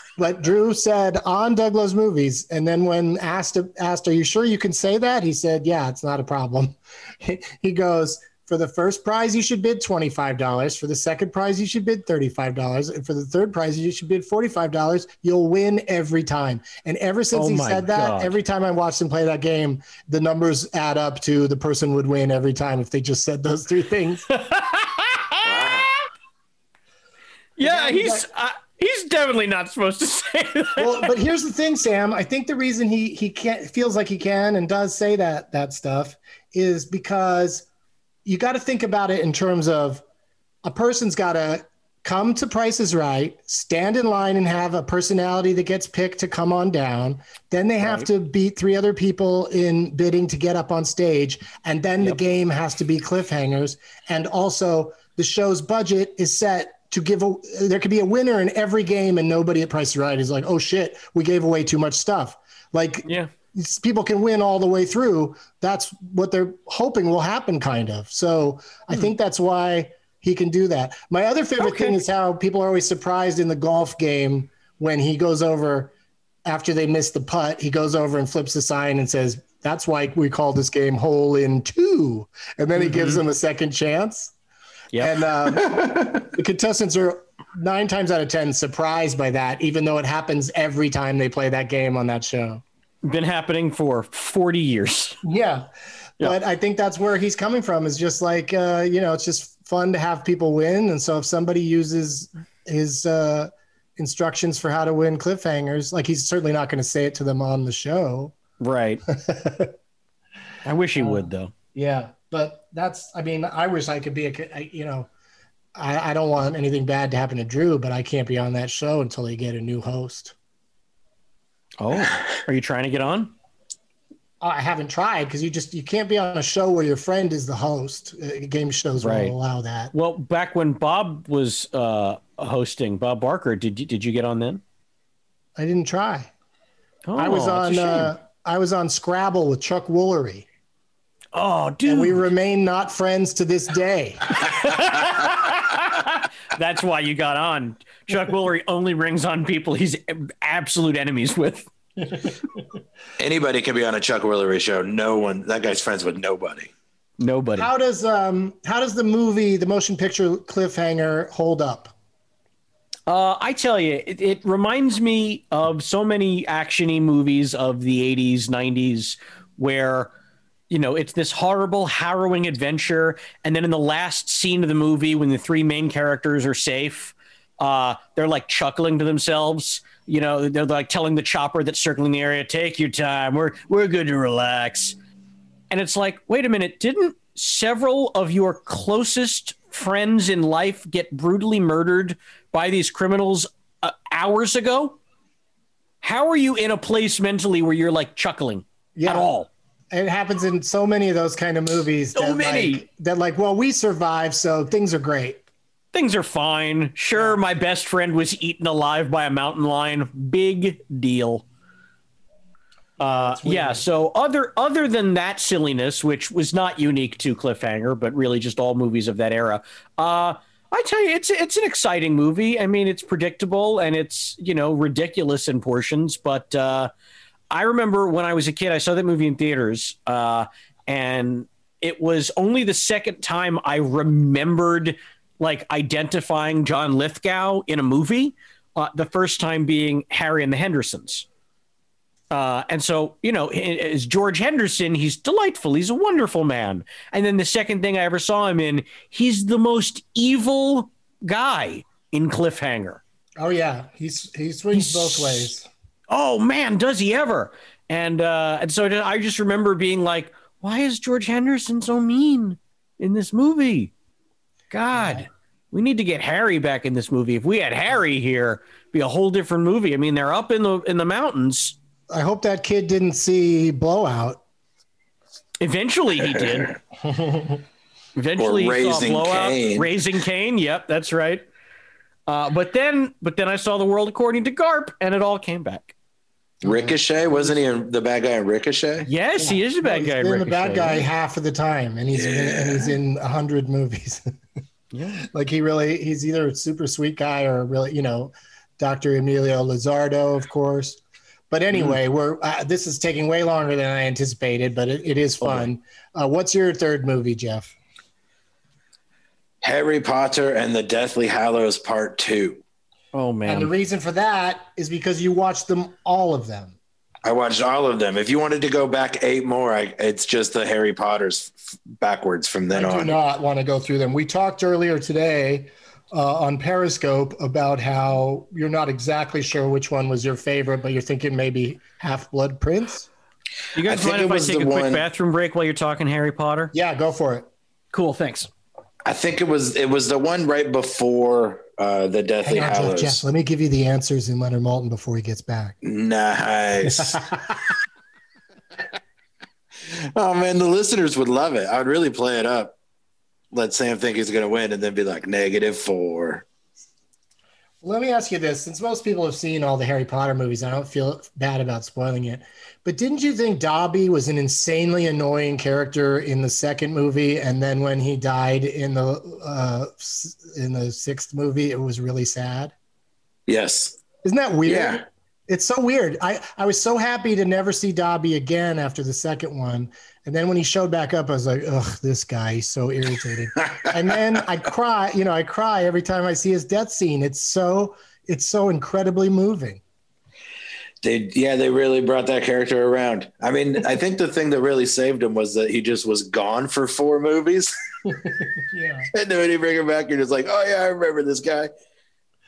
but Drew said on Doug Loves Movies, and then when asked asked, "Are you sure you can say that?" He said, "Yeah, it's not a problem." he goes, for the first prize, you should bid $25. For the second prize, you should bid $35. And for the third prize, you should bid $45. You'll win every time. And ever since oh he said that, God. every time I watched him play that game, the numbers add up to the person would win every time if they just said those three things. yeah, he's. Uh, he's definitely not supposed to say that. Well, but here's the thing, Sam. I think the reason he he can't feels like he can and does say that that stuff is because you got to think about it in terms of a person's got to come to Price is Right, stand in line and have a personality that gets picked to come on down. Then they have Right. to beat three other people in bidding to get up on stage. And then the game has to be cliffhangers. And also, the show's budget is set to give a, there could be a winner in every game, and nobody at Price is Right is like, oh shit, we gave away too much stuff. Like, Yeah. People can win all the way through. That's what they're hoping will happen, kind of. So I think that's why he can do that. My other favorite thing is how people are always surprised in the golf game when he goes over after they miss the putt. He goes over and flips the sign and says, "That's why we call this game hole in two. And then he gives them a second chance. Yeah. And um, the contestants are nine times out of ten surprised by that, even though it happens every time they play that game on that show. Been happening for 40 years. Yeah. Yeah. But I think that's where he's coming from is just like, uh, you know, it's just fun to have people win. And so if somebody uses his uh, instructions for how to win cliffhangers, like he's certainly not going to say it to them on the show. Right. I wish he would, though. Yeah. But that's, I mean, I wish I could be a, you know, I, I don't want anything bad to happen to Drew, but I can't be on that show until they get a new host. Oh, are you trying to get on? I haven't tried because you just, you can't be on a show where your friend is the host. Uh, game shows Right. won't allow that. Well, back when Bob was uh, hosting, Bob Barker, did you, did you get on then? I didn't try. Oh, I was on uh, I was on Scrabble with Chuck Woolery, oh, dude. and we remain not friends to this day. That's why you got on. Chuck Woolery only rings on people he's absolute enemies with. Anybody can be on a Chuck Woolery show. No one. That guy's friends with nobody. Nobody. How does um how does the movie, the motion picture cliffhanger hold up? Uh, I tell you, it, it reminds me of so many actiony movies of the 80s, 90s, where, you know, it's this horrible, harrowing adventure. And then in the last scene of the movie, when the three main characters are safe, uh, they're like chuckling to themselves. You know, they're like telling the chopper that's circling the area, take your time. We're, we're good to relax. And it's like, wait a minute, didn't several of your closest friends in life get brutally murdered by these criminals uh, hours ago? How are you in a place mentally where you're like chuckling at all? It happens in so many of those kind of movies. So that, many. Like, that like, well, we survived, so things are great. Things are fine. Sure, my best friend was eaten alive by a mountain lion. Big deal. Uh, yeah. So other other than that silliness, which was not unique to Cliffhanger, but really just all movies of that era. Uh, I tell you, it's it's an exciting movie. I mean, it's predictable and it's you know ridiculous in portions, but uh, I remember when I was a kid, I saw that movie in theaters, uh, and it was only the second time I remembered like identifying John Lithgow in a movie. Uh, the first time being Harry and the Hendersons. Uh, and so, you know, as George Henderson, he's delightful. He's a wonderful man. And then the second thing I ever saw him in, he's the most evil guy in Cliffhanger. Oh yeah, he's he swings He's- both ways. Oh man, does he ever? And uh, and so I just remember being like, why is George Henderson so mean in this movie? God, we need to get Harry back in this movie. If we had Harry here, it'd be a whole different movie. I mean, they're up in the in the mountains. I hope that kid didn't see Blowout. Eventually, he did. Eventually, Or he saw Raising blowout, Cain. raising Cain. Yep, that's right. Uh, but then, but then I saw the world according to Garp, and it all came back. Ricochet wasn't he the bad guy in Ricochet? Yes, he is a bad guy. He's guy. been the bad guy half of the time, and he's been, and he's in a hundred movies. Yeah. like he really, he's either a super sweet guy or really, you know, Dr. Emilio Lizardo, of course. But Mm-hmm. anyway, we're uh, this is taking way longer than I anticipated, but it, it is fun. Uh, what's your third movie, Jeff? Harry Potter and the Deathly Hallows Part Two. Oh man! And the reason for that is because you watched them all of them. I watched all of them. If you wanted to go back eight more, I, it's just the Harry Potter's f- backwards from then I do not want to go through them. We talked earlier today uh, on Periscope about how you're not exactly sure which one was your favorite, but you're thinking maybe Half Blood Prince. You guys I mind if I take a quick one- bathroom break while you're talking Harry Potter? Yeah, go for it. Cool, thanks. I think it was it was the one right before uh, the Deathly Hang on, Jeff, Hallows. Jeff. Let me give you the answers in Leonard Maltin before he gets back. Nice. oh man, the listeners would love it. I would really play it up. Let Sam think he's going to win, and then be like negative four. Let me ask you this: since most people have seen all the Harry Potter movies, I don't feel bad about spoiling it. But didn't you think Dobby was an insanely annoying character in the second movie, and then when he died in the uh, in the sixth movie, it was really sad? Yes. Isn't that weird? Yeah. It's so weird. I, I was so happy to never see Dobby again after the second one. And then when he showed back up, I was like, ugh, this guy, he's so irritating. and then I cry, you know, I cry every time I see his death scene. It's so it's so incredibly moving. They yeah, they really brought that character around. I mean, I think the thing that really saved him was that he just was gone for four movies. Yeah. and then when you bring him back, you're just like, oh yeah, I remember this guy.